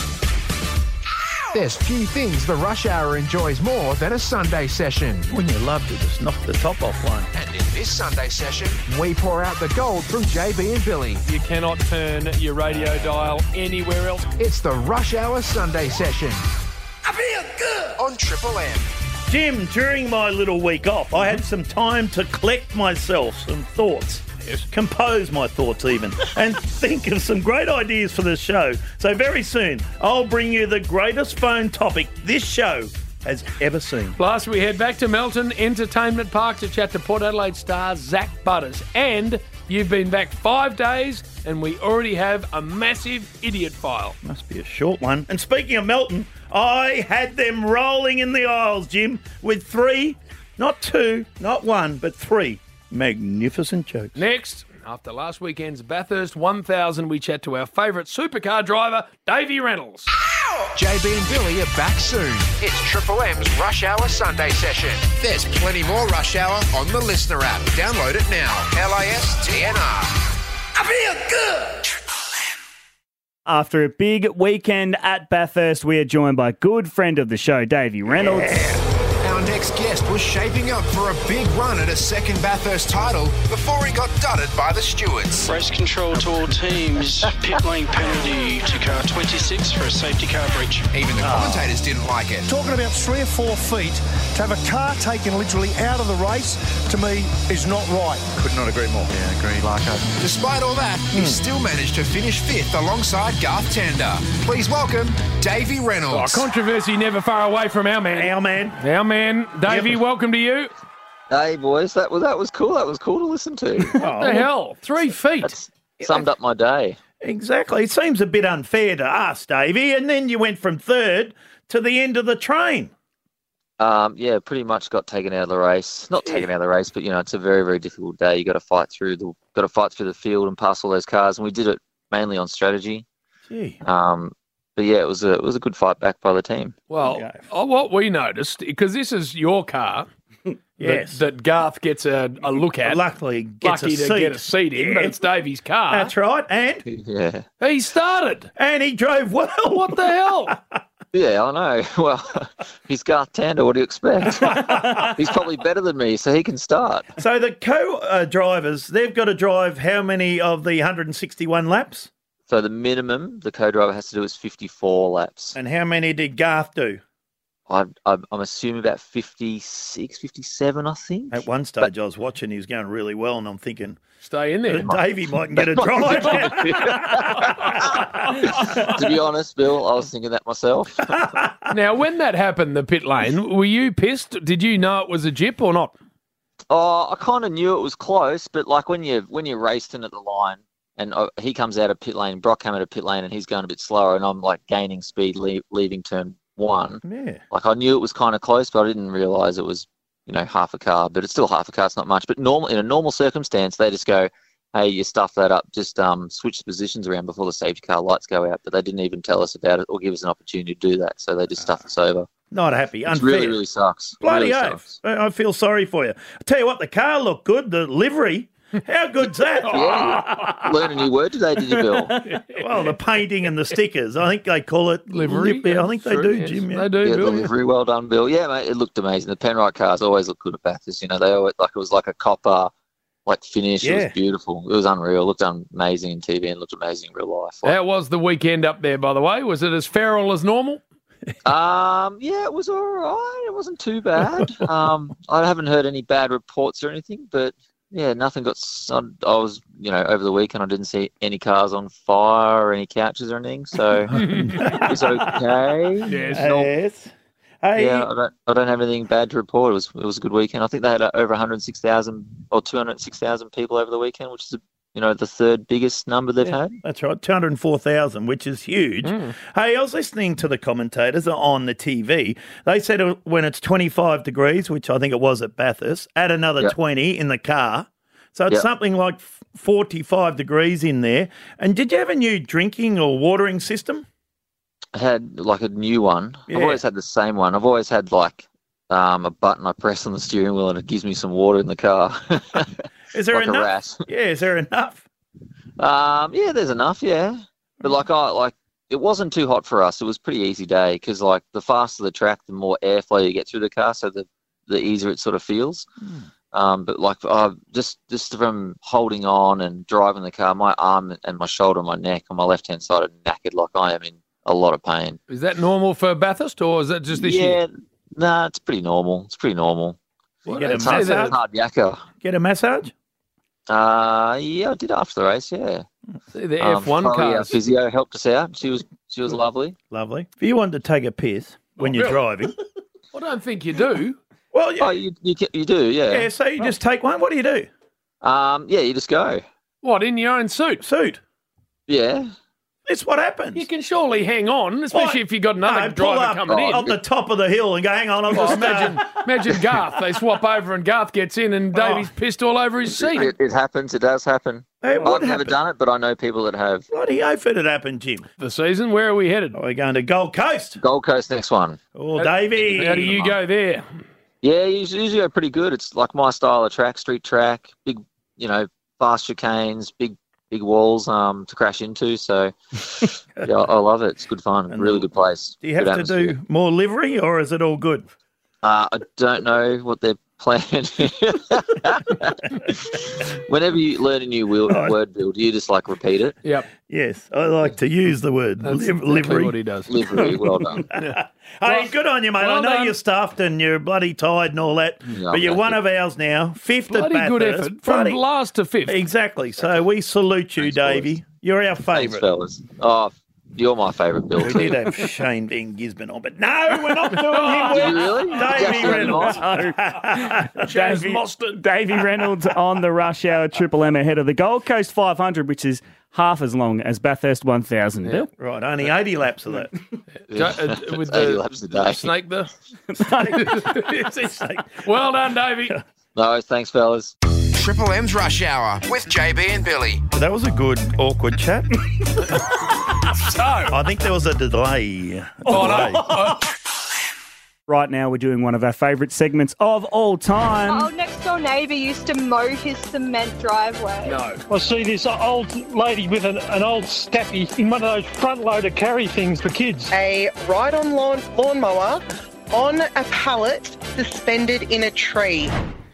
There's few things the rush hour enjoys more than a Sunday session. Wouldn't you love to just knock the top off one? And in this Sunday session, we pour out the gold from JB and Billy. You cannot turn your radio dial anywhere else. It's the rush hour Sunday session. I feel good on Triple M. Jim, during my little week off, I had some time to collect myself some thoughts. Compose my thoughts, even, and think of some great ideas for the show. So, very soon, I'll bring you the greatest phone topic this show has ever seen. Plus, we head back to Melton Entertainment Park to chat to Port Adelaide star Zach Butters. And you've been back five days, and we already have a massive idiot file. Must be a short one. And speaking of Melton, I had them rolling in the aisles, Jim, with three, not two, not one, but three magnificent jokes. Next, after last weekend's Bathurst 1000, we chat to our favourite supercar driver, Davey Reynolds. JB and Billy are back soon. It's Triple M's Rush Hour Sunday session. There's plenty more Rush Hour on the Listener app. Download it now. LISTNR. I feel good. After a big weekend at Bathurst, we are joined by good friend of the show, Davey Reynolds. Our next guest was shaping up for a big run at a second Bathurst title before he got dudded by the stewards. Race control to all teams. Pit lane penalty to car 26 for a safety car breach. Ah. Even the commentators didn't like it. Talking about three or four feet to have a car taken literally out of the race to me is not right. Could not agree Hmm. more. Yeah, agreed. Larko. Despite all that, he still managed to finish fifth alongside Garth Tander. Please welcome Davey Oh, Reynolds. controversy never far away from our man. Our man. Our man. Davey, welcome to you. Hey boys, that was that was cool. That was cool to listen to. What the hell? Three feet. Summed up my day. Exactly. It seems a bit unfair to us, Davey. And then you went from third to the end of the train. Um, yeah, pretty much got taken out of the race. Not taken out of the race, but you know, it's a very very difficult day. You got to fight through the got to fight through the field and pass all those cars, and we did it mainly on strategy. Gee. Um, but yeah, it was a it was a good fight back by the team. Well, uh, what we noticed, because this is your car. that- Yes. That, Garth gets a, a look at. Luckily, gets Lucky a to seat. get a seat in, but Yeah. it's Davey's car. That's right. And Yeah. Ah. he started. And he drove well. What the hell? Yeah, I know. Well, he's Garth Tander. What do you expect? he's probably better than me, so he can start. So the co uh, drivers, they've got to drive how many of the 161 laps? So the minimum the co-driver has to do is 54 laps. And how many did Garth do? I'm, I'm, I'm assuming about 56, 57, I think. At one stage, I was watching, he was going really well, and I'm thinking, stay in there. Davey might get a drive. to be honest, Bill, I was thinking that myself. Now, when that happened, the pit lane, were you pissed? Did you know it was a jip or not? Oh, I kind of knew it was close, but like when you when you raced in at the line and uh, he comes out of pit lane, Brock came out of pit lane, and he's going a bit slower, and I'm like gaining speed le- leaving turn one. Yeah. Like I knew it was kind of close, but I didn't realise it was you know half a car, but it's still half a car. It's not much. But normal in a normal circumstance, they just go, hey, you stuff that up, just um, switch the positions around before the safety car lights go out. But they didn't even tell us about it or give us an opportunity to do that. So they just stuffed us over. Not happy. Which Ah. unfair. really, really sucks. Bloody Really sucks. oath. I I feel sorry for you. I tell you what, the car looked good, the livery. How good's that? Learn a new word today, did you, Bill? well, the painting and the stickers. I think they call it livery. I think they do, Jim. Yeah. Yeah, delivery. Well done, Bill. Yeah, mate, it looked amazing. The Penrite cars always look good at Bathurst. You know, they always like it was like a copper, like finish. It Yeah. was beautiful. It was unreal. It looked amazing in TV and looked amazing in real life. How was the weekend up there, by the way? Was it as feral as normal? Um, yeah, it was all right. It wasn't too bad. Um, I haven't heard any bad reports or anything, but yeah, nothing got. s- I I was, you know, over the weekend, I didn't see any cars on fire or any couches or anything, so it was okay. Yes. Hey, Yeah, I don't, I don't have anything bad to report. It was, it was a good weekend. I think they had uh, over 106,000 or 206,000 people over the weekend, which is, you know, the third biggest number they've had. That's right, 204,000, which is huge. Hey, I was listening to the commentators on the TV. They said it- when it's 25 degrees, which I think it was at Bathurst, add another Yep. 20 in the car. So it's Yep. something like f- 45 degrees in there. And did you have a new drinking or watering system? I had like a new one. Yeah. I've always had the same one. I've always had like um, a button I press on the steering wheel and it gives me some water in the car. Is there Like a enough? rat. yeah, is there enough? Um, yeah, there's enough, yeah. But like I like it wasn't too hot for us. It was a pretty easy day because like the faster the track, the more airflow you get through the car, so the the easier it sort of feels. Um, but like uh, just just from holding on and driving the car, my arm and my shoulder, and my neck, on my left hand side are knackered. Like I am in a lot of pain. Is that normal for Bathurst, or is that just this yeah, year? nah, it's pretty normal. It's pretty normal. You get a it's hard, it's massage? hard yakka. Get a massage? Uh, yeah, I did after the race. Yeah, the Um, F1 Chloe, our cars. physio helped us out. She was she was lovely. Lovely. If you wanted to take a piss when you're really? driving. I don't think you do. Well, yeah. Oh, you, you, ca- you do, yeah. Yeah, so you just take one. What do you do? Um, yeah, you just go. What in your own suit? Suit. Yeah. It's what happens. You can surely hang on, especially What? if you've got another No, pull driver up coming in. on the top of the hill and go, hang on, I'll Well, just uh, imagine, imagine Garth. They swap over and Garth gets in, Oh. and Davey's pissed all over his seat. It, it happens. It does happen. Hey, I've what never happened? done it, but I know people that have. Bloody oath it had happened, Jim. The season, where are we headed? Are we going to Gold Coast? Gold Coast next one. Oh, Davey. How do you go there? Yeah, usually, usually go pretty good. It's like my style of track, street track, big, you know, fast chicanes, big, big walls um to crash into. So yeah, I, I love it. It's good fun. really good place. Do you have good to atmosphere. do more livery or is it all good? Uh, I don't know what their plan is. Whenever you learn a new wheel, word build, you just like repeat it. Yep. Yes, I like to use the word That's liv- exactly livery. what he does. Livery, well done. hey, good on you, mate. I well know done. you're stuffed and you're bloody tired and all that, Yeah, but you're I'm one of ours now. Fifth Bloody at good Bathurst. effort. From Bloody- last to fifth. Exactly. So we salute you, Davey. You're our Thanks, favourite. fellas. Oh, you're my favourite, Bill. We too. did have Shane Van Gisborne on, but no, we're not doing him. Did well. you really? Davey Jackson Reynolds. Jazz Davey- Mostard. Davey Reynolds on the rush hour Triple M ahead of the Gold Coast 500, which is half as long as Bathurst 1000. Bill? Right, only 80 laps of that. Go, uh, with Eighty the, laps a day. snake there. well done, Davey. No, thanks, fellas. Triple M's Rush Hour with JB and Billy. That was a good, awkward chat. so, I think there was a delay. Oh, no. Right now, we're doing one of our favourite segments of all time. Our next door neighbour used to mow his cement driveway. No. I see this old lady with an, an old staffy in one of those front loader carry things for kids. a ride-on lawn lawnmower on a pallet suspended in a tree.